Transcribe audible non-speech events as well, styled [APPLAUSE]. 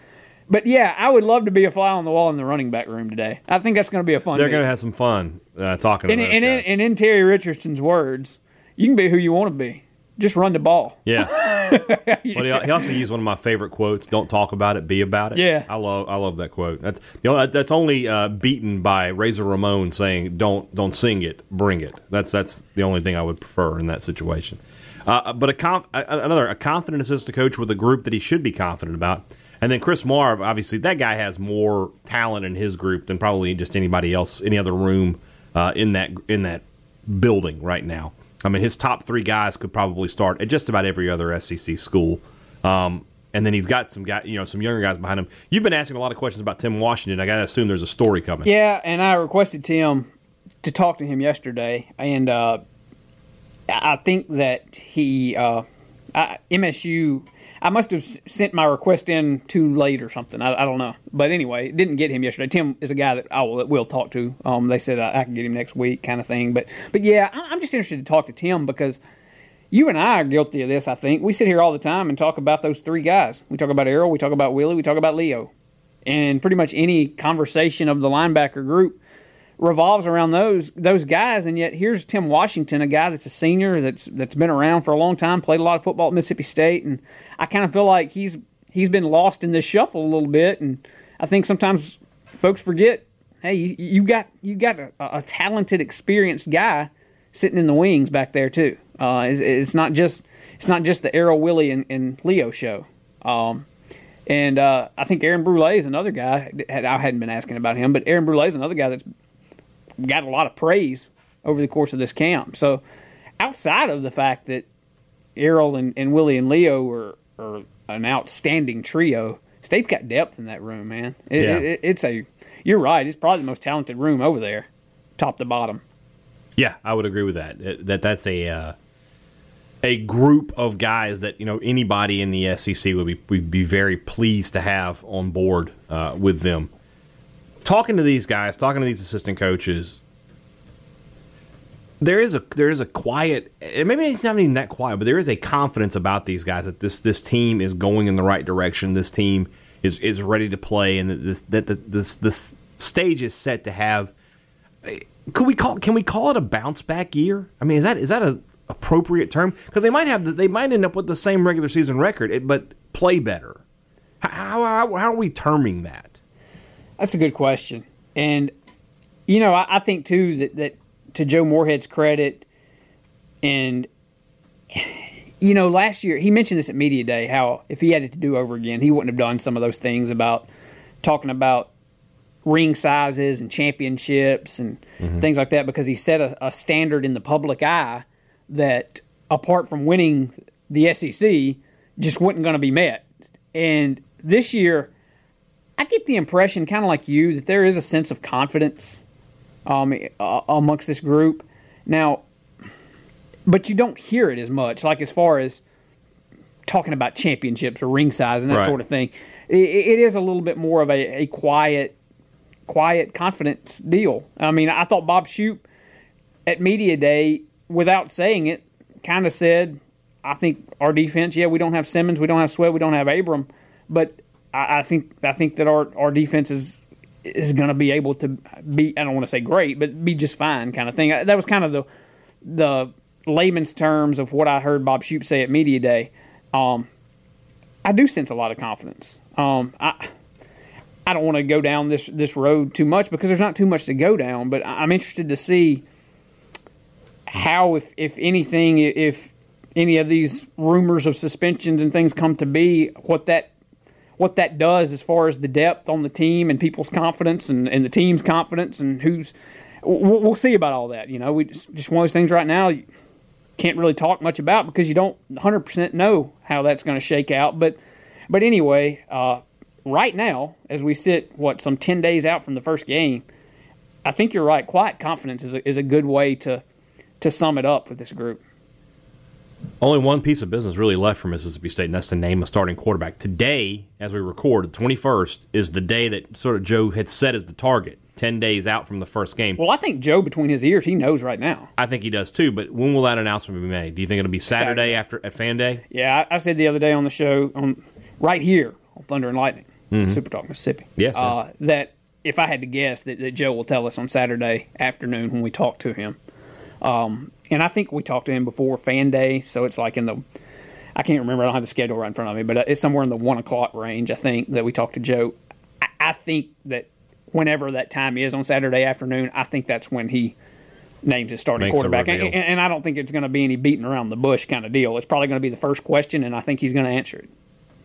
but yeah, I would love to be a fly on the wall in the running back room today. I think that's going to be a fun. They're going to have some fun uh, talking. And, and, in, and in Terry Richardson's words, you can be who you want to be. Just run the ball. Yeah. [LAUGHS] Well, he also used one of my favorite quotes: "Don't talk about it, be about it." Yeah. I love I love that quote. That's you know that's only uh, beaten by Razor Ramon saying, "Don't don't sing it, bring it." That's that's the only thing I would prefer in that situation. Uh, but a conf- another a confident assistant coach with a group that he should be confident about and then Chris Marve, obviously, that guy has more talent in his group than probably just anybody else, any other room uh, in that in that building right now. I mean, his top three guys could probably start at just about every other SEC school. Um, and then he's got some guy, you know, some younger guys behind him. You've been asking a lot of questions about Tim Washington. I got to assume there's a story coming. Yeah, and I requested Tim to talk to him yesterday, and uh, I think that he uh, I, MSU I must have sent my request in too late or something. I, I don't know. But anyway, didn't get him yesterday. Tim is a guy that I will, will talk to. Um, they said I, I can get him next week, kind of thing. But but yeah, I, I'm just interested to talk to Tim because you and I are guilty of this. I think we sit here all the time and talk about those three guys. We talk about Errol, we talk about Willie, we talk about Leo, and pretty much any conversation of the linebacker group revolves around those those guys. And yet here's Tim Washington, a guy that's a senior that's that's been around for a long time, played a lot of football at Mississippi State, and I kind of feel like he's he's been lost in this shuffle a little bit. And I think sometimes folks forget, hey, you, you got you got a, a talented, experienced guy sitting in the wings back there too. Uh, it's, it's not just it's not just the Errol Willie and, and Leo show. Um, and uh, I think Aaron Brule is another guy. I hadn't been asking about him, but Aaron Brule is another guy that's got a lot of praise over the course of this camp. So, outside of the fact that Errol and, and Willie and Leo are, are an outstanding trio, State's got depth in that room, man. It, Yeah. it, it's a you're right. It's probably the most talented room over there, top to bottom. Yeah, I would agree with that. That, that that's a uh, a group of guys that you know anybody in the SEC would be would be very pleased to have on board uh, with them. Talking to these guys, talking to these assistant coaches, there is a there is a quiet. Maybe it's not even that quiet, but there is a confidence about these guys that this this team is going in the right direction. This team is is ready to play, and that this that the, this this stage is set to have could we call can we call it a bounce back year? I mean, is that is that a appropriate term? Because they might have the, they might end up with the same regular season record, but play better. How, how, how are we terming that? That's a good question. And, you know, I, I think, too, that, that to Joe Moorhead's credit, and, you know, last year, he mentioned this at Media Day how if he had it to do over again, he wouldn't have done some of those things about talking about ring sizes and championships and mm-hmm. things like that because he set a, a standard in the public eye that, apart from winning the SEC, just wasn't going to be met. And this year, I get the impression, kind of like you, that there is a sense of confidence um, uh, amongst this group. Now, but you don't hear it as much, like as far as talking about championships or ring size and that Right. sort of thing. It, it is a little bit more of a, a quiet, quiet confidence deal. I mean, I thought Bob Shoop at media day, without saying it, kind of said, "I think our defense. Yeah, we don't have Simmons, we don't have Sweat, we don't have Abram, but I, I think I think that our our defense is is going to be able to be. I don't want to say great, but be just fine, kind of thing. That was kind of the the layman's terms of what I heard Bob Shoop say at media day. Um, I do sense a lot of confidence. Um, I I don't want to go down this this road too much because there's not too much to go down, but I'm interested to see how, if if anything, if any of these rumors of suspensions and things come to be, what that what that does as far as the depth on the team and people's confidence and, and the team's confidence and who's we'll, we'll see about all that. You know, we just, just one of those things right now. You can't really talk much about because you don't 100% know how that's going to shake out. But but anyway, uh, right now, as we sit, what some 10 days out from the first game, I think you're right. Quiet confidence is a, is a good way to to sum it up with this group. Only one piece of business really left for Mississippi State, and that's to name a starting quarterback. Today, as we record, the 21st, is the day that sort of Joe had set as the target, 10 days out from the first game. Well, I think Joe between his ears, he knows right now. I think he does too, but when will that announcement be made? Do you think it'll be Saturday, Saturday. after at Fan Day? Yeah, I, I said the other day on the show, on right here on Thunder and Lightning, Super Talk Mississippi. Yes, uh, that if I had to guess, that, that Joe will tell us on Saturday afternoon when we talk to him. Um, and I think we talked to him before Fan Day, so it's like in the I can't remember. I don't have the schedule right in front of me, but it's somewhere in the one o'clock range. I think that we talked to Joe. I, I think that whenever that time is on Saturday afternoon, I think that's when he names his starting Makes quarterback. And, and, and I don't think it's going to be any beating around the bush kind of deal. It's probably going to be the first question, and I think he's going to answer it.